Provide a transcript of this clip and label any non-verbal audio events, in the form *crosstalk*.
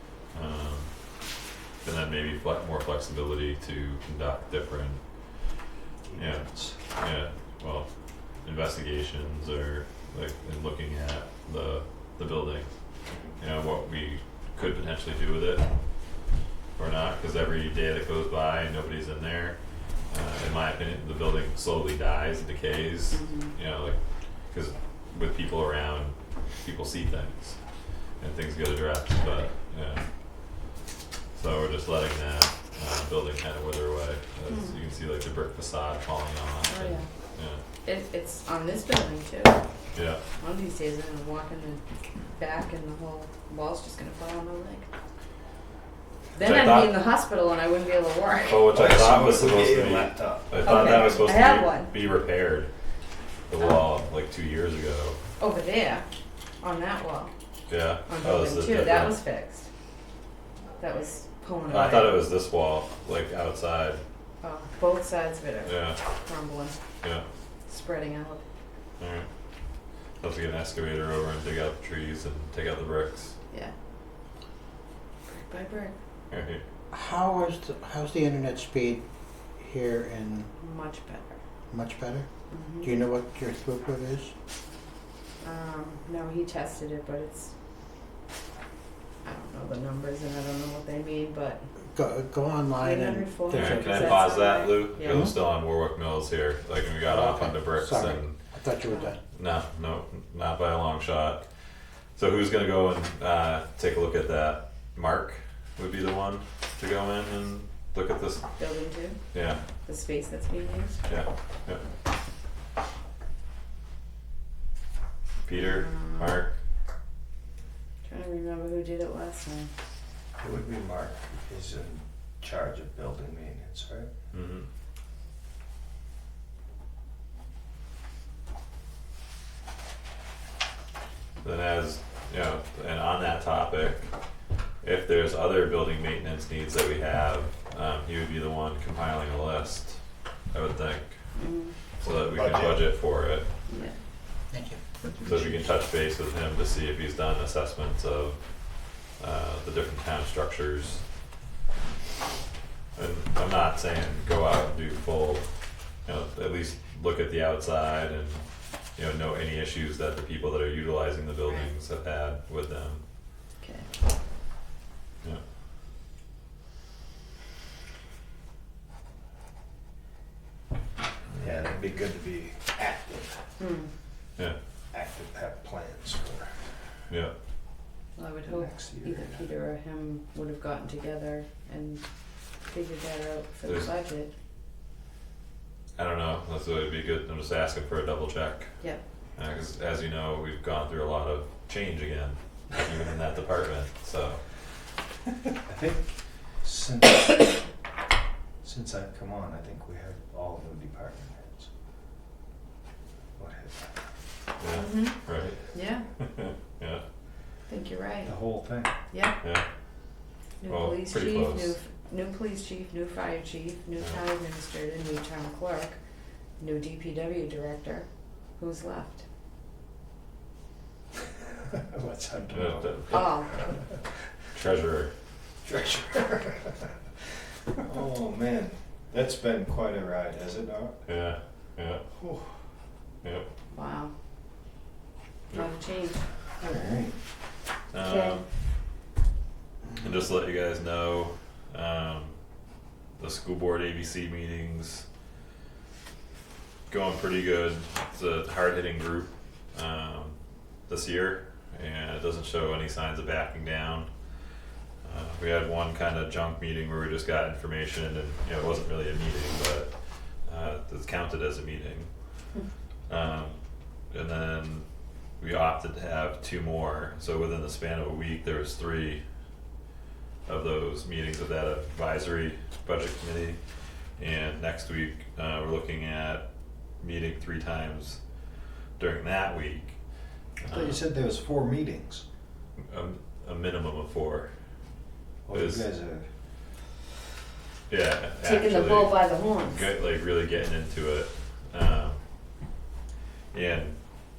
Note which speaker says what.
Speaker 1: Um, then maybe fle- more flexibility to conduct different, Yeah. yeah, well, investigations or like in looking at the the building, you know, what we could potentially do with it or not, because every day that goes by and nobody's in there, uh, in my opinion, the building slowly dies and decays. You know, like because with people around, people see things and things get addressed, but yeah. So we're just letting that uh, building kind of wither away. As
Speaker 2: Mm.
Speaker 1: you can see, like the brick facade falling off.
Speaker 2: Oh,
Speaker 1: and,
Speaker 2: yeah.
Speaker 1: yeah.
Speaker 2: It, it's on this building too.
Speaker 1: yeah,
Speaker 2: One of these days I'm gonna walk in the back and the whole wall's just gonna fall on my leg. Then
Speaker 1: I
Speaker 2: I'd
Speaker 1: thought-
Speaker 2: be in the hospital and I wouldn't be able to work.
Speaker 1: Oh, which I thought was
Speaker 3: Someone
Speaker 1: supposed to
Speaker 3: gave
Speaker 1: be.
Speaker 3: a
Speaker 1: I
Speaker 3: Laptop.
Speaker 1: thought
Speaker 2: Okay,
Speaker 1: that was supposed
Speaker 2: I have
Speaker 1: to
Speaker 2: one.
Speaker 1: be, be repaired. The
Speaker 2: Oh.
Speaker 1: wall, like two years ago.
Speaker 2: Over there, on that wall,
Speaker 1: Yeah.
Speaker 2: on
Speaker 1: Oh, this
Speaker 2: building
Speaker 1: is
Speaker 2: two, that
Speaker 1: different.
Speaker 2: was fixed. That was pulling away.
Speaker 1: I thought it was this wall, like outside.
Speaker 2: Oh, both sides of it
Speaker 1: Yeah.
Speaker 2: are crumbling,
Speaker 1: Yeah.
Speaker 2: spreading out.
Speaker 1: Alright. Have to get an excavator over and dig out the trees and take out the bricks.
Speaker 2: Yeah. Brick by brick,
Speaker 1: Alright.
Speaker 4: How is the, how's the internet speed here in
Speaker 2: much better.
Speaker 4: much better?
Speaker 2: Mhm.
Speaker 4: Do you know what your throughput is?
Speaker 2: Um, no, he tested it, but it's, I don't know the numbers and I don't know what they mean, but
Speaker 4: Go go online and
Speaker 2: 804.
Speaker 4: there's
Speaker 1: Alright,
Speaker 4: a,
Speaker 1: can I
Speaker 2: That's
Speaker 1: pause that,
Speaker 2: alright.
Speaker 1: Luke?
Speaker 2: Yeah.
Speaker 1: We're still on Warwick Mills here, like we got off on the bricks
Speaker 4: Sorry.
Speaker 1: and,
Speaker 4: I thought you were done.
Speaker 1: no, no, not by a long shot. So who's gonna go and, uh, take a look at that? Mark would be the one to go in and look at this,
Speaker 2: building two,
Speaker 1: yeah,
Speaker 2: the space that's being used.
Speaker 1: yeah, yeah. Peter,
Speaker 2: Um,
Speaker 1: Mark,
Speaker 2: Trying to remember who did it last time.
Speaker 3: It would be Mark, he's in charge of building maintenance, right?
Speaker 1: mhm, then as you know, and on that topic, if there's other building maintenance needs that we have, um, he would be the one compiling a list, I would think,
Speaker 2: Mm,
Speaker 1: so that we can
Speaker 3: Budget.
Speaker 1: budget for it.
Speaker 2: yeah.
Speaker 4: Thank you.
Speaker 1: So if you can touch base with him to see if he's done assessments of, uh, the different town structures. And I'm not saying go out and do full, you know, at least look at the outside and, you know, know any issues that the people that are utilizing the buildings have had with them.
Speaker 2: Okay.
Speaker 1: Yeah.
Speaker 3: Yeah, it'd be good to be active,
Speaker 2: Hmm.
Speaker 1: Yeah,
Speaker 3: active, have plans for
Speaker 1: yeah,
Speaker 2: Well, I would hope
Speaker 3: next year.
Speaker 2: either Peter or him would have gotten together and figured that out for the
Speaker 1: There's-
Speaker 2: budget.
Speaker 1: I don't know, that's what would be good, I'm just asking for a double check.
Speaker 2: Yep.
Speaker 1: Uh, 'cause as you know, we've gone through a lot of change again, even in that department, so,
Speaker 3: I think since, since I've come on, I think we have all new department heads. What hit,
Speaker 1: yeah,
Speaker 2: Mm-hmm.
Speaker 1: right,
Speaker 2: Yeah,
Speaker 1: yeah,
Speaker 2: I think you're right.
Speaker 3: the whole thing, *laughs*
Speaker 2: Yeah.
Speaker 1: yeah.
Speaker 2: New
Speaker 1: Well,
Speaker 2: police
Speaker 1: pretty
Speaker 2: chief,
Speaker 1: close.
Speaker 2: new, f- new police chief, new fire chief, new
Speaker 1: Yeah.
Speaker 2: town administrator, new town clerk, new DPW director. Who's left?
Speaker 3: what's under
Speaker 1: Uh, the- the
Speaker 2: Oh,
Speaker 1: Treasurer.
Speaker 3: treasure? *laughs* Oh, man, that's been quite a ride, has it not?
Speaker 1: Yeah, yeah,
Speaker 3: Whew.
Speaker 1: yeah.
Speaker 2: wow.
Speaker 1: Yeah.
Speaker 2: Lot of change.
Speaker 3: All right.
Speaker 2: Okay.
Speaker 1: Um, and just to let you guys know, um, the school board ABC meetings going pretty good. It's a hard hitting group um, this year, and it doesn't show any signs of backing down. Uh, we had one kind of junk meeting where we just got information, and you know, it wasn't really a meeting, but uh, it's counted as a meeting. Um, and then we opted to have two more. So within the span of a week, there was three of those meetings of that advisory budget committee. And next week, uh, we're looking at meeting three times during that week.
Speaker 3: I thought you said there was four meetings.
Speaker 1: Um, a, a minimum of four.
Speaker 3: Oh, you
Speaker 1: Is-
Speaker 3: guys are.
Speaker 1: Yeah,
Speaker 2: Taking the
Speaker 1: actually.
Speaker 2: bull by the horns.
Speaker 1: get like really getting into it um, and